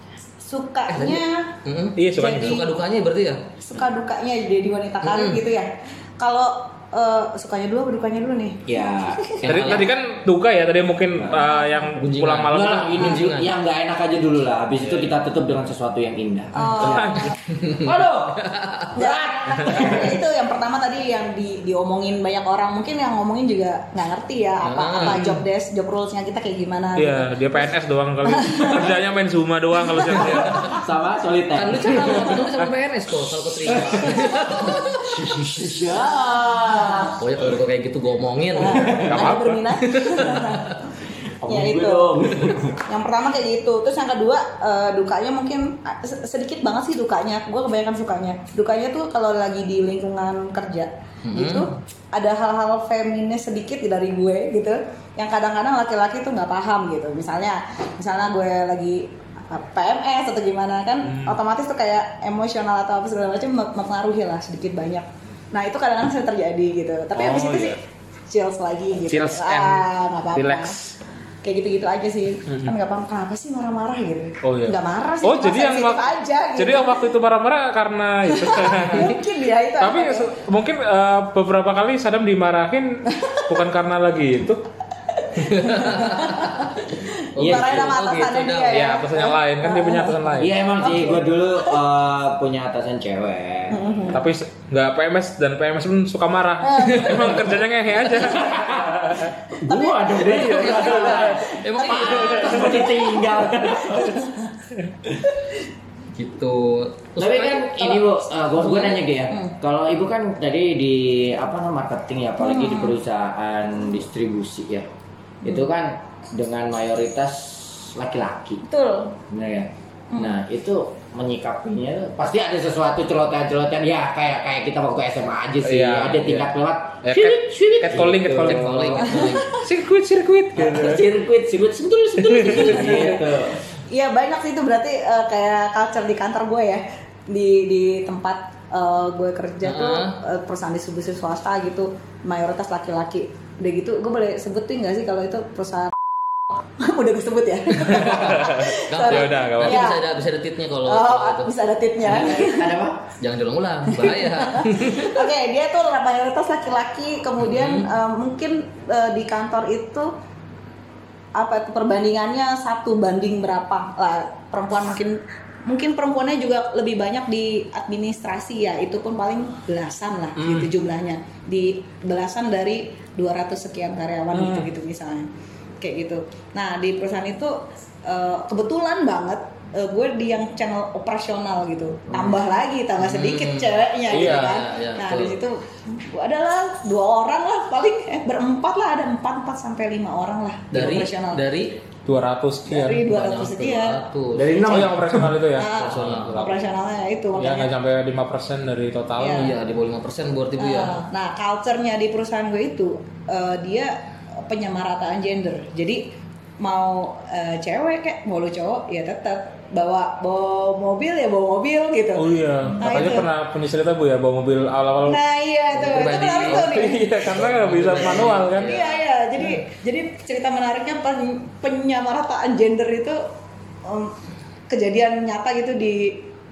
sukanya Mm-mm. Iya, sukanya. Jadi- Suka dukanya berarti ya? suka dukanya jadi wanita karir Mm-mm. gitu ya kalau eh, sukanya dulu apa dukanya dulu nih Ya. Yang Tadi, malam. tadi kan duka ya, tadi mungkin uh, yang Gunjingan. pulang malam itu Enggak lah, iya. ini Kunjungan. yang nggak enak aja dulu lah. Habis itu kita tutup dengan sesuatu yang indah. Iya. Oh. Aduh. Berat. Ya, itu yang pertama tadi yang di, diomongin banyak orang mungkin yang ngomongin juga nggak ngerti ya apa Hmm. apa job desk job rulesnya kita kayak gimana Iya, gitu. dia PNS doang kali. Kerjanya main Zuma doang kalau siang Sama Kan lu soliter. cara lu sama PNS kok kalau keterima. gitu. Ya. Pokoknya kalau gua kayak gitu gua omongin. Nah, ada apa-apa. berminat ya Omongin gue itu dong. yang pertama kayak gitu terus yang kedua eh, dukanya mungkin eh, se- sedikit banget sih dukanya gue kebanyakan sukanya dukanya tuh kalau lagi di lingkungan kerja Mm-hmm. itu ada hal-hal feminis sedikit dari gue gitu yang kadang-kadang laki-laki tuh nggak paham gitu misalnya misalnya gue lagi apa, PMS atau gimana Mm-hmm. kan otomatis tuh kayak emosional atau apa segala macam mem- mempengaruhi lah sedikit banyak nah itu kadang-kadang sering terjadi gitu tapi Oh, habis itu iya. sih chills lagi gitu Chills Ah, and nggak apa-apa relax. Mm-hmm. kayak gitu-gitu aja sih kan nggak paham kenapa sih marah-marah gitu Oh iya. nggak marah sih Oh, cuma jadi yang sensitif wak- aja gitu. Jadi yang waktu itu marah-marah karena itu. mungkin ya itu Tapi apa ya. se- mungkin eh, beberapa kali Sadam dimarahin bukan karena lagi itu. Iya, Dimarahin sama oh, gitu, atasannya Dam. dia ya Ya, atasan yang lain kan dia punya atasan lain. Iya emang sih gue dulu eh, punya atasan cewek. Hmm. Tapi se- nggak PMS dan PMS pun suka marah. Ah. Emang kerjanya ngehe aja. Gue ada gue Emang iya. Terus ditinggal. gitu. Terus Tapi kan sukanya- ini bu, gue gue nanya gitu ya. Kalau ibu kan tadi di apa namanya marketing ya, apalagi di perusahaan distribusi ya, itu kan dengan mayoritas laki-laki, betul benar ya. Nah itu menyikapinya tuh pasti ada sesuatu celotehan-celotehan ya kayak kayak kita waktu SMA aja sih, Iya, ada tingkat lewat Ya, cat- sirkuit, sirkuit, catcalling, catcalling. Catcalling, catcalling. Sirkuit, sirkuit. Nah, sirkuit, sirkuit, sentul, sentul, sentul, gitu. Iya banyak sih itu berarti eh, kayak culture di kantor gue ya di di tempat eh, gue kerja tuh Heeh. eh, perusahaan distribusi swasta gitu mayoritas laki-laki udah gitu gue boleh sebutin nggak sih kalau itu perusahaan udah gue sebut ya Gampang. Ya udah, nggak apa-apa. Nanti Iya. bisa ada bisa ada titnya kalau Oh, kalau itu. bisa ada tipnya Iya, Ada apa? Jangan diulang-ulang, bahaya. Oke, dia tuh mayoritas laki-laki, kemudian eh, mungkin eh, di kantor itu apa tuh, perbandingannya satu banding berapa lah perempuan mungkin mungkin perempuannya juga lebih banyak di administrasi ya itu pun paling belasan lah gitu jumlahnya di belasan dari 200 sekian karyawan gitu gitu misalnya kayak gitu nah di perusahaan itu eh, kebetulan banget eh, gue di yang channel operasional gitu tambah lagi tambah sedikit ceweknya gitu Iya, kan iya, nah betul. di situ adalah dua orang lah paling eh berempat lah ada empat empat sampai lima orang lah di Dari operasional dari 200 sekian. dari banyak ah, 200 sampai sekian 200. Dari enam oh, yang operasional itu ya. Ah, operasionalnya itu Ya nggak makanya sampai 5% dari total. Iya. Iya, di bawah 5% berarti bu ya. Ah, nah culture-nya di perusahaan gue itu eh, dia penyamarataan gender jadi mau eh, cewek kayak mau lu cowok ya tetap bawa bawa mobil ya bawa mobil gitu Oh iya, Nah, katanya itu. pernah punya cerita Bu ya bawa mobil awal-awal. nah iya tuh itu Pribadi. menarik tuh nih Iya, karena nggak bisa manual kan. Iya iya, jadi jadi cerita menariknya pen- penyamarataan gender itu em, kejadian nyata gitu di